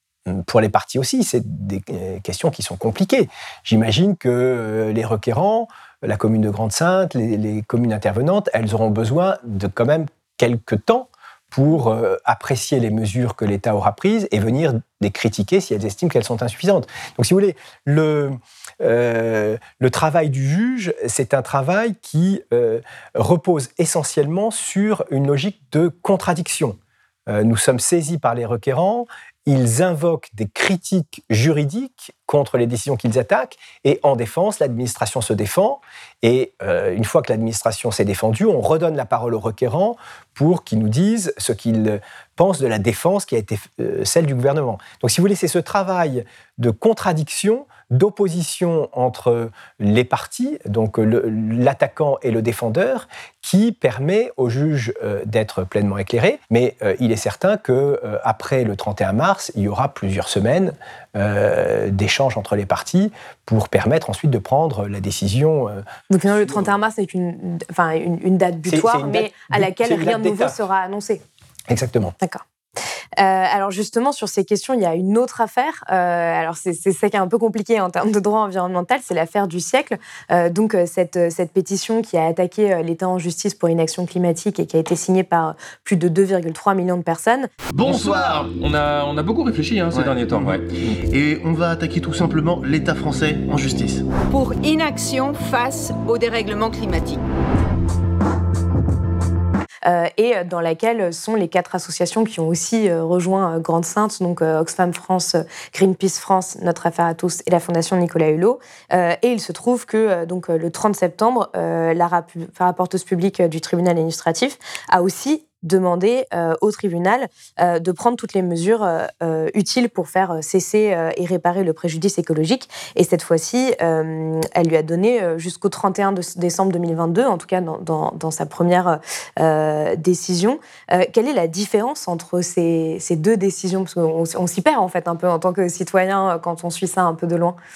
pour les partis aussi, c'est des euh, questions qui sont compliquées. J'imagine que euh, les requérants, la commune de Grande-Sainte, les, communes intervenantes, elles auront besoin de quand même quelques temps pour euh, apprécier les mesures que l'État aura prises et venir les critiquer si elles estiment qu'elles sont insuffisantes. Donc, si vous voulez, le, le travail du juge, c'est un travail qui repose essentiellement sur une logique de contradiction. nous sommes saisis par les requérants ils invoquent des critiques juridiques contre les décisions qu'ils attaquent, et en défense, l'administration se défend, et euh, une fois que l'administration s'est défendue, on redonne la parole aux requérants pour qu'ils nous disent ce qu'ils pensent de la défense qui a été euh, celle du gouvernement. Donc si vous voulez, c'est ce travail de contradiction d'opposition entre les partis, donc l'attaquant et le défendeur, qui permet au juge euh, d'être pleinement éclairé. Mais euh, il est certain que euh, après le 31 mars, il y aura plusieurs semaines d'échanges entre les partis pour permettre ensuite de prendre la décision. donc le 31 mars est une, enfin, une, date butoir, mais à laquelle rien de nouveau sera annoncé. Exactement. D'accord. Euh, alors justement, sur ces questions, il y a une autre affaire. Euh, alors c'est ça qui est un peu compliqué en termes de droit environnemental, c'est l'affaire du siècle. Euh, donc cette, cette pétition qui a attaqué l'État en justice pour inaction climatique et qui a été signée par plus de 2,3 millions de personnes. Bonsoir On a, on a beaucoup réfléchi hein, ces derniers temps. Ouais. Et on va attaquer tout simplement l'État français en justice. Pour inaction face au dérèglement climatique. Euh, et dans laquelle sont les quatre associations qui ont aussi euh, rejoint euh, Grande Sainte, donc Oxfam France, Greenpeace France, Notre Affaire à tous et la Fondation Nicolas Hulot. et il se trouve que donc le 30 septembre, la rapporteuse publique du tribunal administratif a aussi demander euh, au tribunal euh, de prendre toutes les mesures euh, utiles pour faire cesser et réparer le préjudice écologique. Et cette fois-ci, elle lui a donné jusqu'au 31 décembre 2022, en tout cas dans, dans, sa première décision. quelle est la différence entre ces, ces deux décisions? Parce qu'on on, s'y perd en fait un peu en tant que citoyen quand on suit ça un peu de loin.